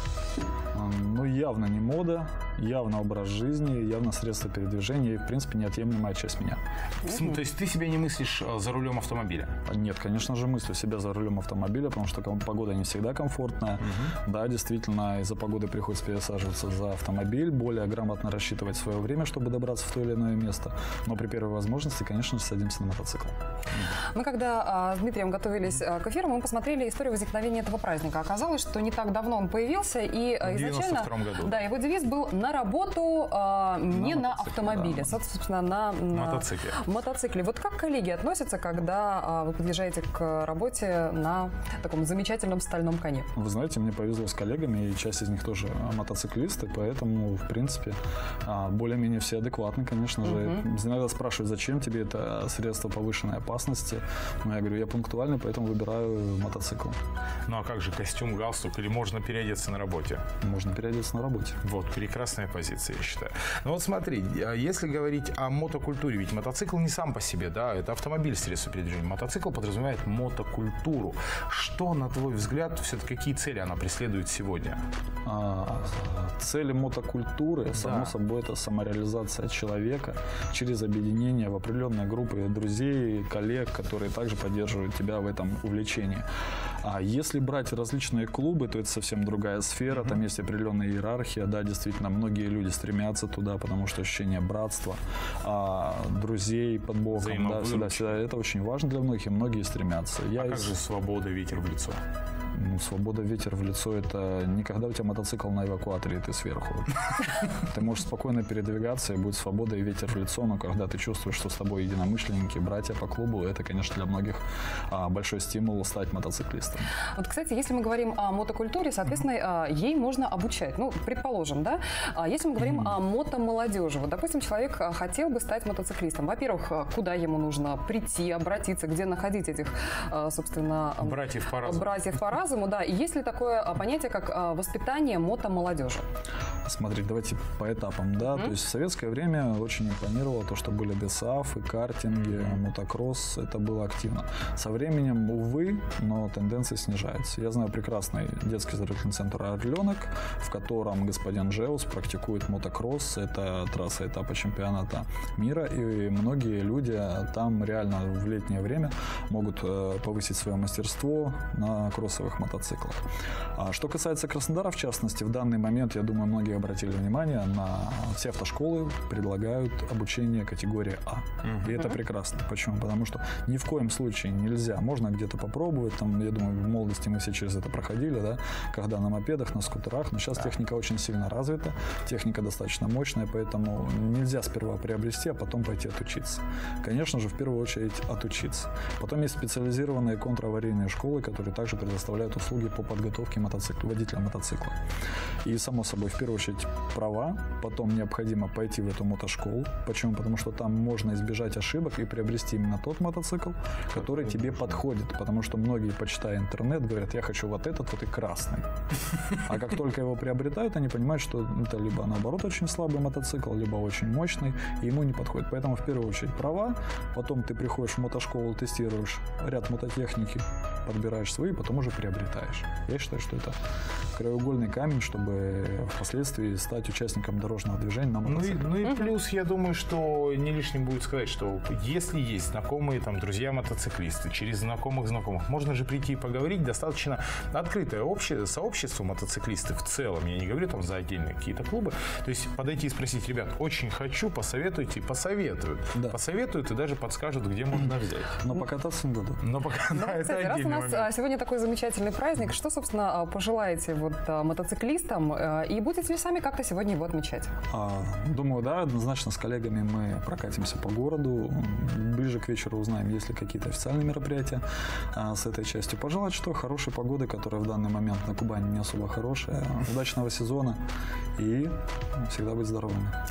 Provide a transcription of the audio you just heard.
Ну, явно не мода, явно образ жизни, явно средство передвижения и, в принципе, неотъемлемая часть меня. См- То есть ты себя не мыслишь э, за рулем автомобиля? Нет, конечно же, мыслю себя за рулем автомобиля, потому что погода не всегда комфортная. Да, действительно, из-за погоды приходится пересаживаться за автомобиль, более грамотно рассчитывать свое время, чтобы добраться в то или иное место. Но при первой возможности, конечно же, садимся на мотоцикл. Мы когда а, с Дмитрием готовились а, к эфиру, мы посмотрели историю возникновения этого праздника. Оказалось, что не так давно он появился, и а, изначально 92-м году. да, его девиз был на работу а, не на, мотоцикле, автомобиле, да. собственно, на, на Мотоцикле. мотоцикле. Вот как коллеги относятся, когда а, вы подъезжаете к работе на таком замечательном стальном коне? Вы знаете, мне повезло с коллегами, и часть из них тоже мотоциклисты, поэтому, в принципе, а, более-менее все адекватны, конечно же. Иногда спрашивают, зачем тебе это средство повышенной опасности. Но я говорю, я пунктуальный, поэтому выбираю мотоцикл. Ну а как же костюм, галстук? Или можно переодеться на работе? Можно переодеться на работе. Вот, прекрасная позиция, я считаю. Ну вот смотри, если говорить о мотокультуре, ведь мотоцикл не сам по себе, да, это автомобиль средство передвижения. Мотоцикл подразумевает мотокультуру. Что, на твой взгляд, все-таки какие цели она преследует сегодня? А, цели мотокультуры, само собой, это самореализация человека через объединение в определенные группы друзей, коллег, которые также поддерживают тебя в этом увлечении. А если брать различные клубы, то это совсем другая сфера, там есть определенная иерархия, да, действительно, многие люди стремятся туда, потому что ощущение братства, а, друзей под боком, да, всегда, всегда, это очень важно для многих, и многие стремятся. Я А как из- же свобода, ветер в лицо? Свобода ветер в лицо это не когда у тебя мотоцикл на эвакуаторе, и ты сверху. Ты можешь спокойно передвигаться, и будет свобода и ветер в лицо, но когда ты чувствуешь, что с тобой единомышленники, братья по клубу, это, конечно, для многих а, большой стимул стать мотоциклистом. Вот, кстати, если мы говорим о мотокультуре, соответственно, а, ей можно обучать. Ну, предположим, да? А Если мы говорим о мотомолодежи, вот, допустим, человек хотел бы стать мотоциклистом. Во-первых, куда ему нужно прийти, обратиться, где находить этих, собственно... Братьев по разуму. Братьев по разуму, да. Есть ли такое а, понятие, как а, воспитание мотомолодежи? Смотреть, давайте по этапам, да. То есть в советское время очень импонировало то, что были ДСАФ, и картинги, мотокросс, это было активно. Со временем, увы, но тенденция снижается. Я знаю прекрасный детский оздоровительный центр «Орленок», в котором господин Джеус практикует мотокросс. Это трасса этапа чемпионата мира, и многие люди там реально в летнее время могут э, повысить свое мастерство на кроссовых мотоциклах. А что касается Краснодара, в частности, в данный момент, я думаю, многие обратили внимание, на все автошколы предлагают обучение категории А. И это прекрасно. Почему? Потому что ни в коем случае нельзя. Можно где-то попробовать, там, я думаю, в молодости мы все через это проходили, да, когда на мопедах, на скутерах, но сейчас техника очень сильно развита, техника достаточно мощная, поэтому нельзя сперва приобрести, а потом пойти отучиться. Конечно же, в первую очередь отучиться. Потом есть специализированные контраварийные школы, которые также предоставляют услуги по подготовке мотоцикла, водителя мотоцикла. И, само собой, в первую очередь права, потом необходимо пойти в эту мотошколу. Почему? Потому что там можно избежать ошибок и приобрести именно тот мотоцикл, который тебе подходит. Потому что многие, почитая интернет, говорят, я хочу вот этот вот и красный. А как только его приобретают, они понимают, что это либо наоборот очень слабый мотоцикл, либо очень мощный, и ему не подходит. Поэтому в первую очередь права, потом ты приходишь в мотошколу, тестируешь ряд мототехники, подбираешь свои, потом уже приобретаешь. Я считаю, что это краеугольный камень, чтобы впоследствии стать участником дорожного движения на Ну и, мотоцикле. ну и плюс, я думаю, что не лишним будет сказать, что если есть знакомые там друзья-мотоциклисты, через знакомых знакомых, можно же прийти и поговорить. Достаточно открытое обще- сообщество мотоциклистов в целом. Я не говорю там за отдельные какие-то клубы. То есть подойти и спросить, ребят, очень хочу, посоветуйте, посоветуют. Да. Посоветуют и даже подскажут, где можно взять. Но покататься не дадут. Но пока да, это Кстати, раз у нас момент. а, сегодня такой замечательный праздник, что, собственно, а, пожелаете вот а, мотоциклистам? И будете ли сами как-то сегодня его отмечать? А, думаю, да, однозначно с коллегами мы прокатимся по городу. Ближе к вечеру узнаем, есть ли какие-то официальные мероприятия а, с этой частью. Пожелать, что хорошей погоды, которая в данный момент на Кубани не особо хорошая. Удачного сезона и всегда быть здоровыми.